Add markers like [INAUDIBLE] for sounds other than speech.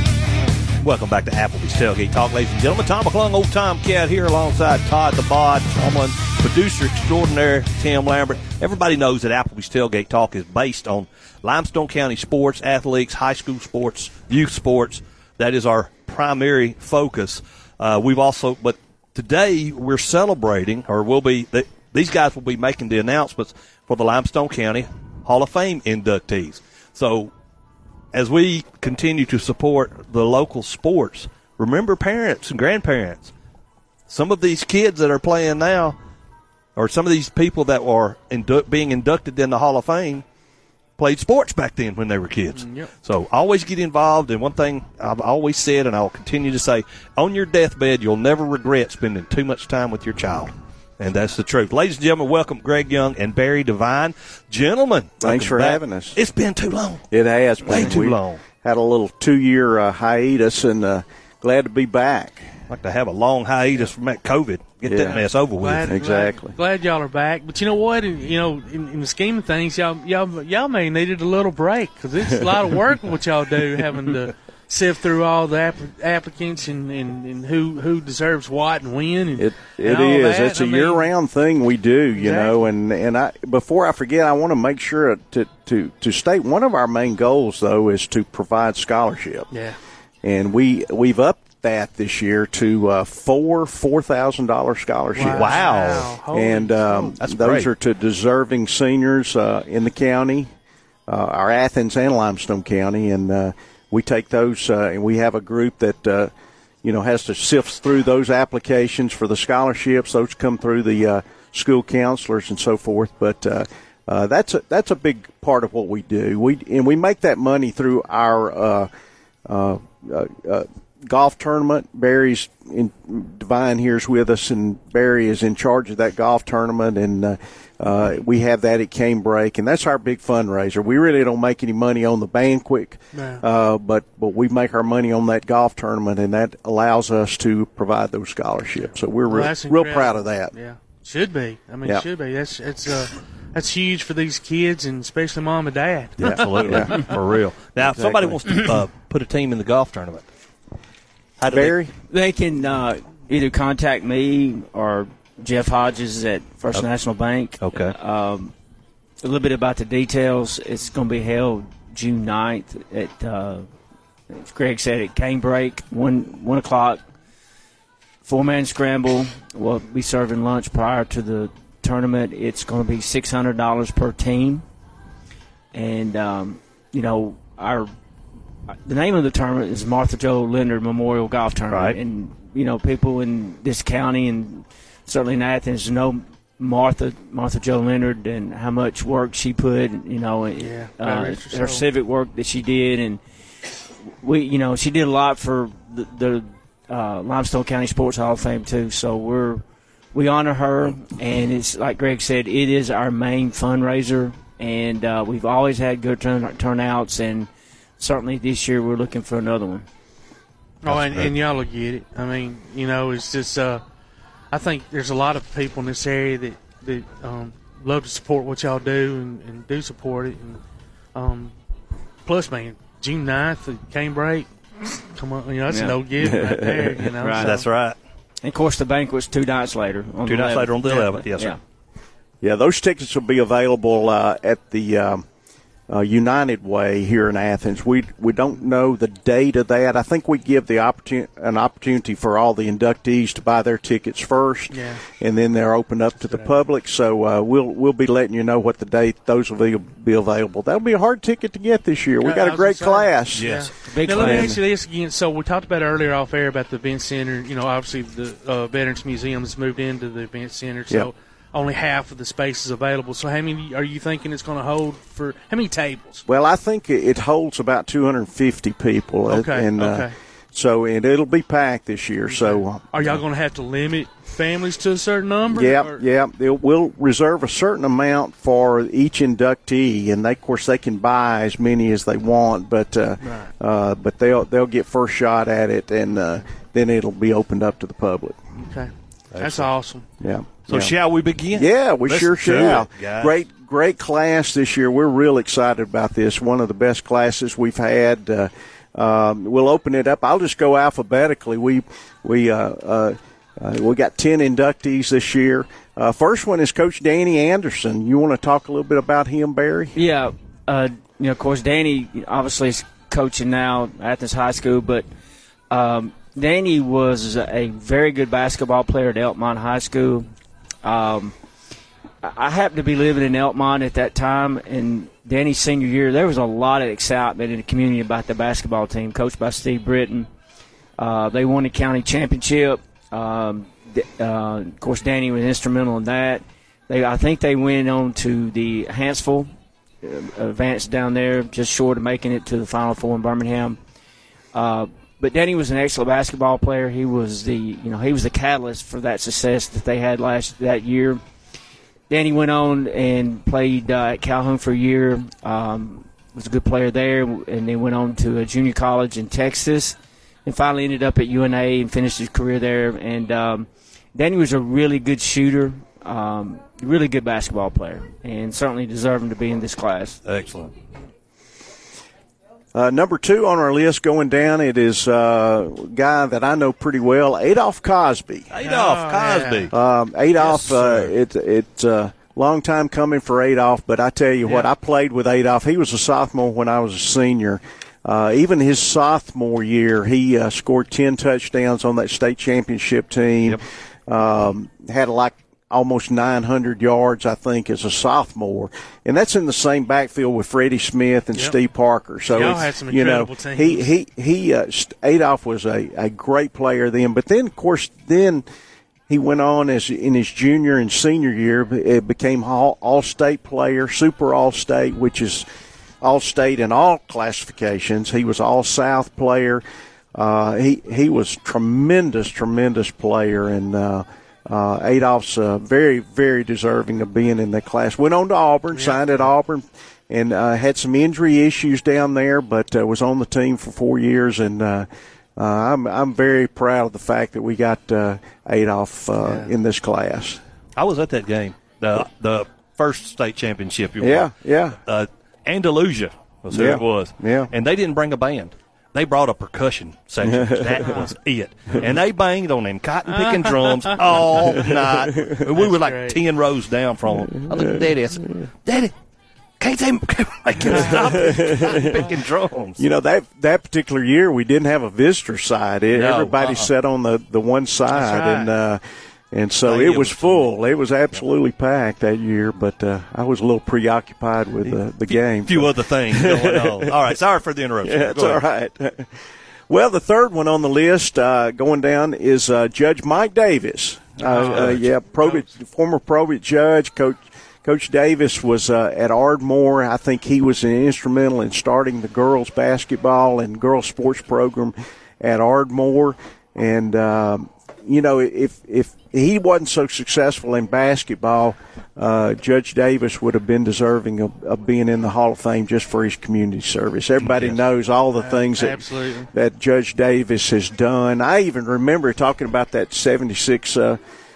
Welcome back to Applebee's Tailgate Talk, ladies and gentlemen. Tom McClung, old Tom Cat here alongside Todd the Bod, Tomlin, producer extraordinaire Tim Lambert. Everybody knows that Applebee's Tailgate Talk is based on Limestone County sports, athletes, high school sports, youth sports. That is our primary focus. Uh, we've also, but today we're celebrating, or we'll be, these guys will be making the announcements for the Limestone County Hall of Fame inductees. So as we continue to support the local sports, remember parents and grandparents. Some of these kids that are playing now, or some of these people that are indu- being inducted in the Hall of Fame, played sports back then when they were kids. Mm, yep. So always get involved. And one thing I've always said, and I'll continue to say, on your deathbed, you'll never regret spending too much time with your child. And that's the truth. Ladies and gentlemen, welcome Greg Young and Barry DeVine. Gentlemen, thanks for back. having us. It's been too long. It has been Way too We long. Had a little two-year uh, hiatus, and uh, glad to be back. Like to have a long hiatus from that COVID. Get that Yeah. mess over with. Glad- Exactly. Glad, glad y'all are back, but you know what? You know, in, in the scheme of things, y'all y'all y'all may needed a little break because it's a lot of work what y'all do, having to sift through all the app- applicants and, and, and who who deserves what and when. And, It and it all is. that. It's a I mean, year round thing we do, you know. And and I before I forget, I want to make sure to to to state one of our main goals though is to provide scholarship. Yeah. And we we've upped that this year to uh, four four thousand dollar scholarships. Wow. Wow. And um, That's those great. are to deserving seniors uh, in the county, uh, our Athens and Limestone County, and uh, we take those uh, and we have a group that. Uh, you know, has to sift through those applications for the scholarships. Those come through the uh, school counselors and so forth. But uh, uh, that's a, that's a big part of what we do. We and we make that money through our uh, golf tournament. Barry's in, DeVine here's with us, and Barry is in charge of that golf tournament, and uh, we have that at Canebrake, and that's our big fundraiser. We really don't make any money on the banquet, No. uh, but but we make our money on that golf tournament, and that allows us to provide those scholarships. So we're Well, real, real proud of that. Yeah, should be. I mean, Yeah. should be. That's it's uh, that's huge for these kids and especially mom and dad. Absolutely. [LAUGHS] For real. Now, if somebody wants to uh, put a team in the golf tournament, how do Barry? They can uh, either contact me or Jeff Hodges is at First Okay. National Bank. Okay. Um, a little bit about the details. It's going to be held June 9th at, uh, as Greg said, at Canebrake, 1, 1 o'clock. Four man scramble. We'll be serving lunch prior to the tournament. It's going to be $600 per team. And, um, you know, our the name of the tournament is Martha Joe Leonard Memorial Golf Tournament, Right. and you know people in this county and certainly in Athens know Martha Martha Joe Leonard and how much work she put, you know, Yeah, uh, her soul. civic work that she did, and we, you know, she did a lot for the, the uh, Limestone County Sports Hall of Fame too. So we're we honor her, and it's like Greg said, it is our main fundraiser, and uh, we've always had good turn, turnouts, and certainly this year we're looking for another one. Oh, and, and y'all will get it. I mean, you know, it's just. Uh, I think there's a lot of people in this area that that um, love to support what y'all do and, and do support it. And um, plus, man, June 9th at break. come on, you know that's Yeah. no give right [LAUGHS] there. You know, Right. so- That's right. And of course, the banquet's two nights later. On Two the nights 11th. later on the 11th, yes, sir. Yeah. Yeah, those tickets will be available uh, at the um, uh, United Way here in Athens. We we don't know the date of that. I think we give the opportunity an opportunity for all the inductees to buy their tickets first, Yeah. and then they're opened up to the public. So uh, we'll we'll be letting you know what the date those will be, be available. That'll be a hard ticket to get this year. We Yeah, got a great class. say, yeah. now, let me ask you this again. So we talked about earlier off air about the event center. You know, obviously the uh, Veterans Museum has moved into the event center. So only half of the space is available. So how many are you thinking it's going to hold for? How many tables? Well, I think it it holds about 250 people. uh, Okay, And, uh, okay. so and it'll be packed this year. So uh, Are y'all going to have to limit families to a certain number? Yeah, or- yeah. It, we'll reserve a certain amount for each inductee, and they, of course they can buy as many as they want, but uh, Right. uh, but they'll they'll get first shot at it, and uh, then it'll be opened up to the public. Okay, that's awesome. Yeah. So yeah. shall we begin? Yeah, we Let's sure do shall. it. Great, great class this year. We're real excited about this. One of the best classes we've had. Uh, um, we'll open it up. I'll just go alphabetically. We we uh, uh, uh, we got ten inductees this year. Uh, first one is Coach Danny Anderson. You want to talk a little bit about him, Barry? Yeah, uh, you know, of course, Danny obviously is coaching now at Athens High School, but um, Danny was a very good basketball player at Elkmont High School. Um, I happened to be living in Elkmont at that time, and Danny's senior year, there was a lot of excitement in the community about the basketball team, coached by Steve Britton. Uh, they won the county championship. Um, uh, of course, Danny was instrumental in that. They, I think they went on to the Huntsville uh, advanced down there, just short of making it to the Final Four in Birmingham. But Danny was an excellent basketball player. He was the you know he was the catalyst for that success that they had last that year. Danny went on and played uh, at Calhoun for a year. Um, was a good player there, and then went on to a junior college in Texas, and finally ended up at UNA and finished his career there. And um, Danny was a really good shooter, um, really good basketball player, and certainly deserving to be in this class. Excellent. Uh, number two on our list going down, it is uh, a guy that I know pretty well, Adolph Cosby. Adolph Cosby. Um, Adolph, uh, it, it's a long time coming for Adolph, but I tell you what, I played with Adolph. He was a sophomore when I was a senior. Uh, even his sophomore year, he uh, scored 10 touchdowns on that state championship team. Um, had like almost 900 yards, I think, as a sophomore. And that's in the same backfield with Freddie Smith and Yep. Steve Parker. So, Y'all had some you know, incredible he, he, he, uh, Adolph was a, a great player then. But then, of course, then he went on as in his junior and senior year. It became all, all state player, super all state, which is all state in all classifications. He was all South player. Uh, he he was tremendous, tremendous player, and uh, uh, Adolph's uh, very, very deserving of being in that class. Went on to Auburn, signed at Auburn, and uh, had some injury issues down there, but uh, was on the team for four years, and uh, uh, I'm I'm very proud of the fact that we got uh, Adolph uh, in this class. I was at that game, the the first state championship. You Yeah, won. yeah. Uh, Andalusia was who Yeah. it was. Yeah. and they didn't bring a band. They brought a percussion section. [LAUGHS] that was it. And they banged on them cotton picking drums [LAUGHS] all night. And we were like great. ten rows down from them. I looked at Daddy. I said, "Daddy, can't they [LAUGHS] make him stop picking drums?" You know that that particular year we didn't have a visitor side. It, No, everybody uh-uh. sat on the, the one side, right. and uh, and so it was full. It was absolutely packed that year. But uh, I was a little preoccupied with uh, the game. A few other things going on. [LAUGHS] All right, sorry for the interruption. Yeah, that's Go all right. Well, the third one on the list uh, going down is uh, Judge Mike Davis. Uh, uh, yeah, probate, former probate judge, Coach Coach Davis was uh, at Ardmore. I think he was an instrumental in starting the girls basketball and girls sports program at Ardmore. And um, you know, if if he wasn't so successful in basketball, uh, Judge Davis would have been deserving of, of being in the Hall of Fame just for his community service. Everybody knows all the things that absolutely. that Judge Davis has done. I even remember talking about that '76 uh,